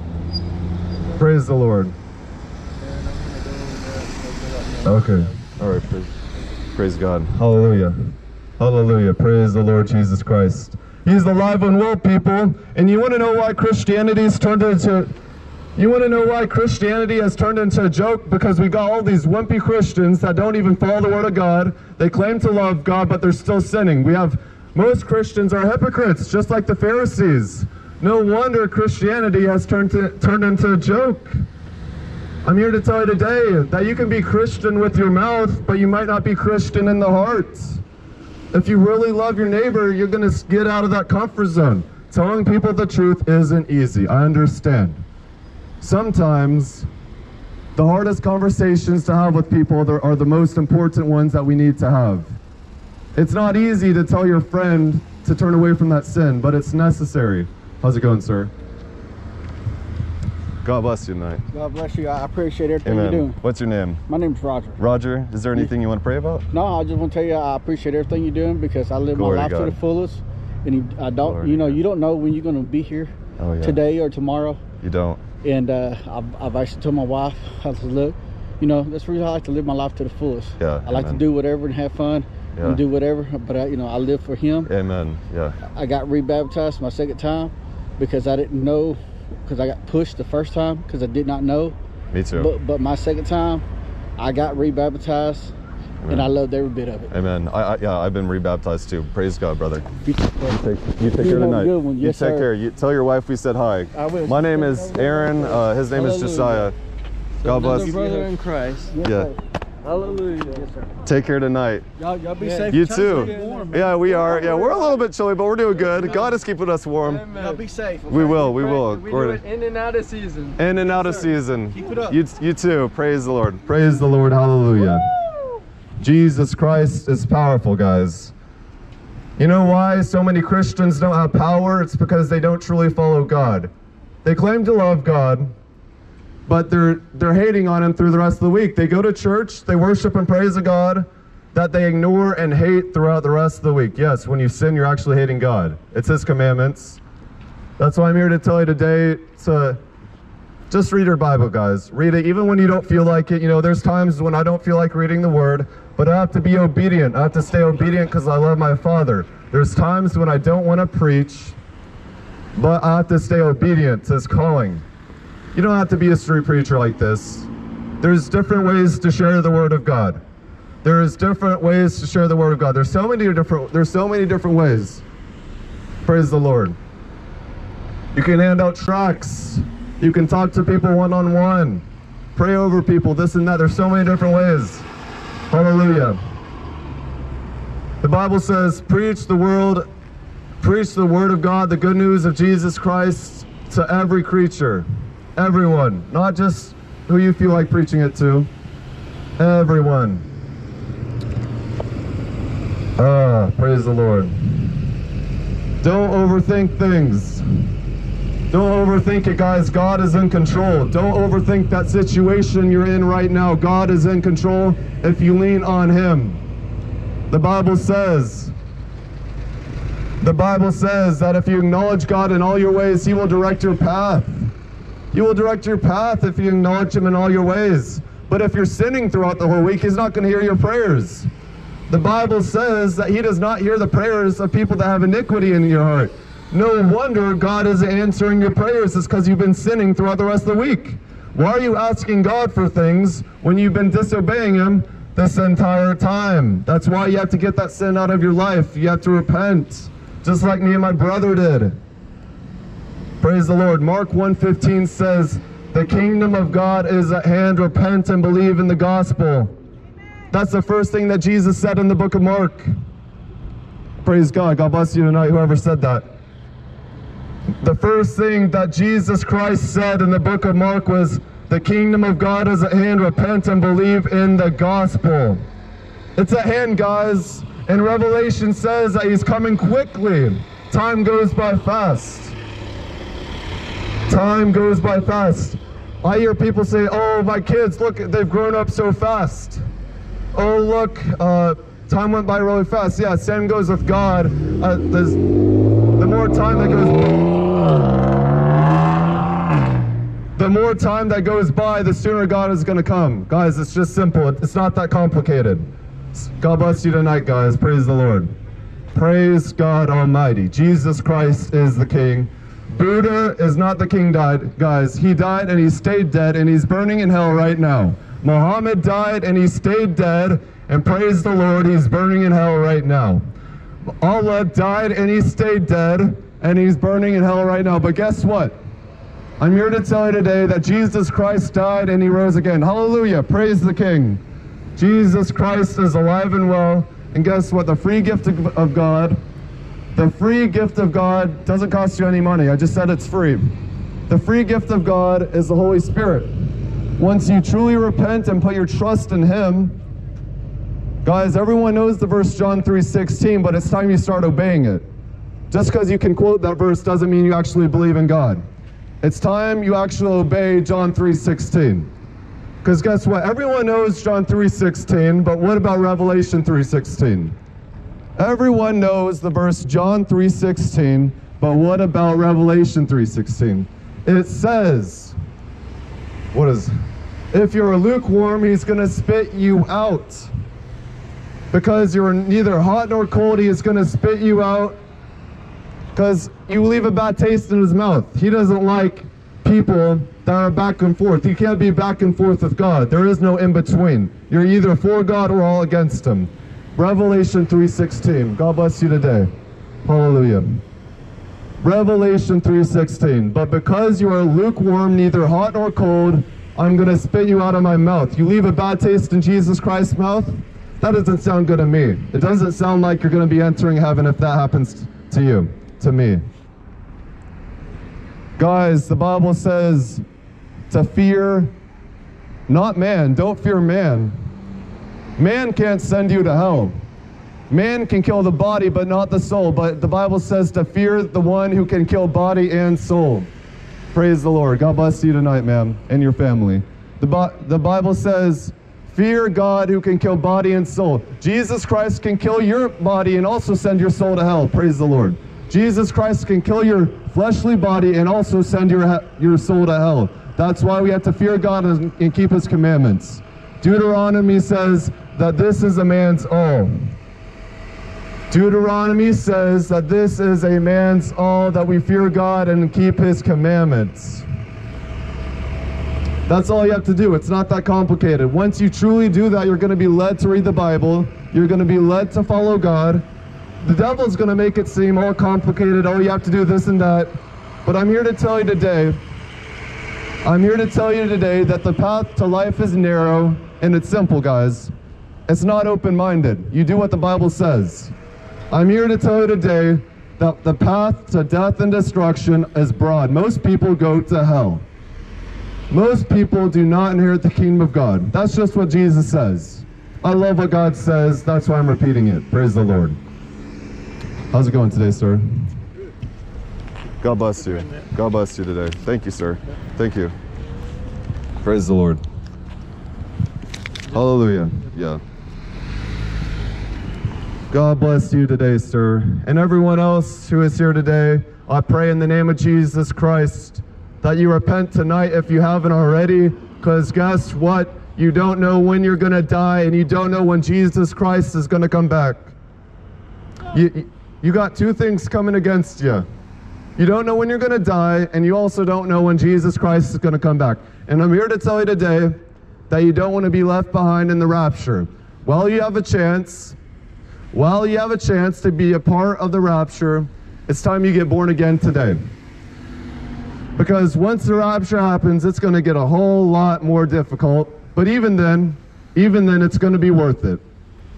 Praise the Lord. Okay. All right. Praise, praise God. Hallelujah. Hallelujah. Praise the Lord Jesus Christ. He's alive and well, people. And you want to know why Christianity has turned into you want to know why Christianity has turned into a joke? Because we got all these wimpy Christians that don't even follow the Word of God. They claim to love God, but they're still sinning. We have most Christians are hypocrites, just like the Pharisees. No wonder Christianity has turned to, turned into a joke. I'm here to tell you today that you can be Christian with your mouth, but you might not be Christian in the heart. If you really love your neighbor, you're going to get out of that comfort zone. Telling people the truth isn't easy. I understand. Sometimes the hardest conversations to have with people are- the most important ones that we need to have. It's not easy to tell your friend to turn away from that sin, but it's necessary. How's it going, sir? God bless you tonight. God bless you. I appreciate everything Amen. you're doing. What's your name? My name's Roger. Roger. Is there anything you want to pray about? No, I just want to tell you I appreciate everything you're doing because I live Glory my life to God. the fullest, and you, I don't, Glory you know, you don't know when you're going to be here. Oh, yeah. today or tomorrow. You don't. And uh, I've, I've actually told my wife, I said, look, you know, that's really how I like to live my life to the fullest. Yeah, I like to do whatever and have fun Yeah. and do whatever, but I, you know, I live for Him. Amen. Yeah. I got rebaptized my second time because I didn't know, because I got pushed the first time because I did not know. Me too. But but my second time, I got rebaptized, and I loved every bit of it. Amen. I, I yeah, I've been rebaptized too. Praise God, brother. You- You take, you take You care tonight. good one. You Yes, take sir. care. You tell your wife we said hi. I will. My name is Aaron. Uh, his name is Hallelujah. Josiah. God Another bless. brother in Christ. Yes, Yeah. sir. Hallelujah. Yes, sir. Take care tonight. Y'all, y'all be Yeah. safe. You Touch too. warm. Yeah, we are. Yeah, we're a little bit chilly, but we're doing good. God is keeping us warm. Amen. Y'all be safe. We will. We will. We We're- do it in and out of season. in and out of season. Keep it up. You, you too. Praise the Lord. Praise the Lord. Hallelujah. Jesus Christ is powerful, guys. You know why so many Christians don't have power? It's because they don't truly follow God. They claim to love God, but they're they're hating on him through the rest of the week. They go to church, they worship and praise a God that they ignore and hate throughout the rest of the week. Yes, when you sin, you're actually hating God. It's his commandments. That's why I'm here to tell you today to just read your Bible, guys. Read it even when you don't feel like it. You know, there's times when I don't feel like reading the Word, but I have to be obedient. I have to stay obedient because I love my Father. There's times when I don't want to preach, but I have to stay obedient to His calling. You don't have to be a street preacher like this. There's different ways to share the Word of God. There's different ways to share the Word of God. There's so many different. There's so many different ways. Praise the Lord. You can hand out tracts. You can talk to people one on one. Pray over people, this and that. There's so many different ways. Hallelujah. The Bible says, preach the world, preach the word of God, the good news of Jesus Christ to every creature. Everyone. Not just who you feel like preaching it to. Everyone. Ah, praise the Lord. Don't overthink things. Don't overthink it, guys. God is in control. Don't overthink that situation you're in right now. God is in control if you lean on Him. The Bible says, the Bible says that if you acknowledge God in all your ways, He will direct your path. He will direct your path if you acknowledge Him in all your ways. But if you're sinning throughout the whole week, He's not going to hear your prayers. The Bible says that He does not hear the prayers of people that have iniquity in your heart. No wonder God isn't answering your prayers. is because you've been sinning throughout the rest of the week. Why are you asking God for things when you've been disobeying Him this entire time? That's why you have to get that sin out of your life. You have to repent, just like me and my brother did. Praise the Lord. Mark 1:15 says, "The kingdom of God is at hand. Repent and believe in the gospel." That's the first thing that Jesus said in the book of Mark. Praise God. God bless you tonight, whoever said that. The first thing that Jesus Christ said in the book of Mark was, The kingdom of God is at hand. Repent and believe in the gospel. It's at hand, guys. And Revelation says that He's coming quickly. Time goes by fast. Time goes by fast. I hear people say, Oh, my kids, look, they've grown up so fast. Oh, look, uh, time went by really fast. Yeah, same goes with God. Uh, the more time that goes the more time that goes by, the sooner God is going to come. Guys, it's just simple. It's not that complicated. God bless you tonight, guys. Praise the Lord. Praise God Almighty. Jesus Christ is the King. Buddha is not the king, died, guys. He died and he stayed dead and he's burning in hell right now. Muhammad died and he stayed dead, and praise the Lord, he's burning in hell right now. Allah died and he stayed dead, and he's burning in hell right now. But guess what? I'm here to tell you today that Jesus Christ died and he rose again. Hallelujah. Praise the King. Jesus Christ is alive and well. And guess what? The free gift of of God, the free gift of God doesn't cost you any money. I just said it's free. The free gift of God is the Holy Spirit. Once you truly repent and put your trust in Him, guys, everyone knows the verse John 3:16, but it's time you start obeying it. Just because you can quote that verse doesn't mean you actually believe in God. It's time you actually obey John 3:16. Because guess what? Everyone knows John 3:16, but what about Revelation 3:16? Everyone knows the verse John 3:16, But what about Revelation 3:16? It says, what is if you're lukewarm, he's going to spit you out. Because you're neither hot nor cold, he is going to spit you out because you leave a bad taste in his mouth. He doesn't like people that are back and forth. You can't be back and forth with God. There is no in between. You're either for God or all against him. Revelation 3:16. God bless you today. Hallelujah. Revelation 3:16. But because you are lukewarm, neither hot nor cold, I'm going to spit you out of my mouth. You leave a bad taste in Jesus Christ's mouth? That doesn't sound good to me. It doesn't sound like you're going to be entering heaven if that happens to you, to me. Guys, the Bible says to fear not man. Don't fear man. Man can't send you to hell. Man can kill the body, but not the soul. But the Bible says to fear the one who can kill body and soul. Praise the Lord. God bless you tonight, ma'am, and your family. The, the Bible says, fear God who can kill body and soul. Jesus Christ can kill your body and also send your soul to hell. Praise the Lord. Jesus Christ can kill your fleshly body and also send your, your soul to hell. That's why we have to fear God and, and keep his commandments. Deuteronomy says that this is a man's all. Deuteronomy says that this is a man's all, that we fear God and keep his commandments. That's all you have to do. It's not that complicated. Once you truly do that, you're going to be led to read the Bible. You're going to be led to follow God. The devil's going to make it seem all complicated. Oh, you have to do this and that. But I'm here to tell you today, I'm here to tell you today that the path to life is narrow and it's simple, guys. It's not open minded. You do what the Bible says. I'm here to tell you today that the path to death and destruction is broad. Most people go to hell. Most people do not inherit the kingdom of God. That's just what Jesus says. I love what God says. That's why I'm repeating it. Praise the Lord. How's it going today, sir? God bless you. God bless you today. Thank you, sir. Thank you. Praise the Lord. Hallelujah. Yeah. God bless you today, sir. And everyone else who is here today, I pray in the name of Jesus Christ that you repent tonight if you haven't already. Because guess what? You don't know when you're going to die, and you don't know when Jesus Christ is going to come back. You, you got two things coming against you. You don't know when you're going to die, and you also don't know when Jesus Christ is going to come back. And I'm here to tell you today that you don't want to be left behind in the rapture. While you have a chance, while you have a chance to be a part of the rapture, it's time you get born again today. Because once the rapture happens, it's going to get a whole lot more difficult. But even then, even then, it's going to be worth it.